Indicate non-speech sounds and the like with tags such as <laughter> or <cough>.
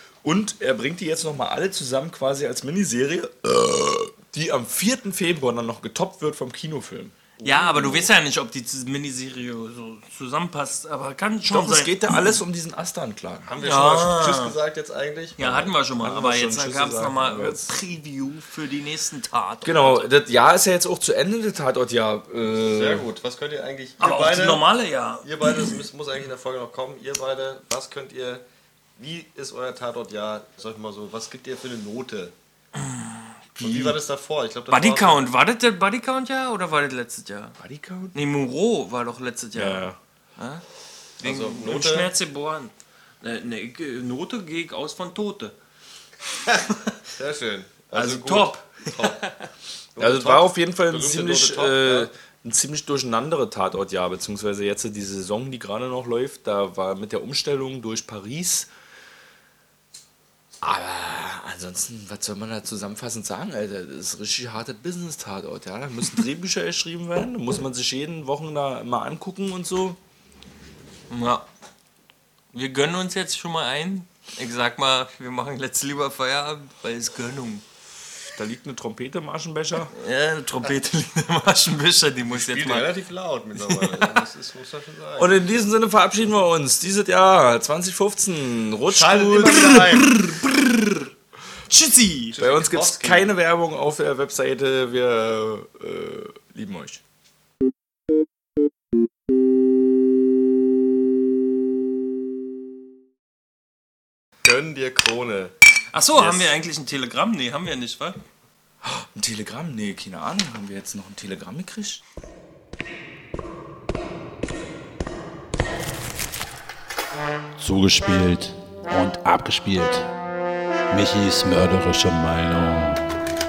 und er bringt die jetzt nochmal alle zusammen quasi als Miniserie, äh, die am 4. Februar dann noch getoppt wird vom Kinofilm. Ja, aber du weißt ja nicht, ob die Z- Miniserie so zusammenpasst, aber kann schon Doch, sein. es geht da alles um diesen Astan-Clan. Haben wir schon mal Tschüss gesagt jetzt eigentlich? Ja, hatten wir schon mal, aber wir schon, jetzt Tschüss gab es gesagt, nochmal aber ein jetzt- Preview für die nächsten Tat. Genau, das Jahr ist ja jetzt auch zu Ende, das Tatort-Jahr. Äh, Sehr gut. Was könnt ihr eigentlich? Ihr Aber auch das beide, normale Jahr. ihr beide, das muss, muss eigentlich in der Folge noch kommen. Ihr beide, was könnt ihr, wie ist euer Tatort? Ja, sag ich mal so, was gibt ihr für eine Note? Und wie war das davor? Ich glaube, das Buddy war- Count, war das der Buddy Count Jahr oder war das letztes Jahr? Body Count? Nee, Moreau war doch letztes Jahr. Ja, ja. Wegen Also, Note- Note. Schmerz geboren. Äh, nee, ich, äh, Note gehe ich aus von Tote. Sehr schön. Also, gut. top. Also es war auf jeden Fall ein Berühmte ziemlich, Note Top, äh, ja. ein ziemlich durcheinanderer Tatortjahr, beziehungsweise jetzt die Saison, die gerade noch läuft, da war mit der Umstellung durch Paris. Aber ansonsten, was soll man da zusammenfassend sagen, Alter? Das ist richtig hartes Business-Tatort, ja. Da müssen Drehbücher <laughs> geschrieben werden, da muss man sich jeden Wochen da mal angucken und so. Ja. Wir gönnen uns jetzt schon mal ein. Ich sag mal, wir machen jetzt lieber Feierabend, weil es Gönnung. Da liegt eine Trompete im Aschenbecher. Ja, eine Trompete <laughs> liegt im Aschenwischer, die muss jetzt Spielt mal. relativ laut mittlerweile. das ist, muss man schon sagen. Und in diesem Sinne verabschieden wir uns. Dieses Jahr 2015 rutscht Schaltet gut. immer wieder ein. Tschüssi! Bei uns gibt es Kowalski. keine Werbung auf der Webseite. Wir äh, lieben euch. Gönn dir Krone. Achso, haben wir eigentlich ein Telegramm? Nee, haben wir nicht, wa? Ein Telegramm? Nee, keine Ahnung. Haben wir jetzt noch ein Telegramm gekriegt? Zugespielt und abgespielt. Michis mörderische Meinung.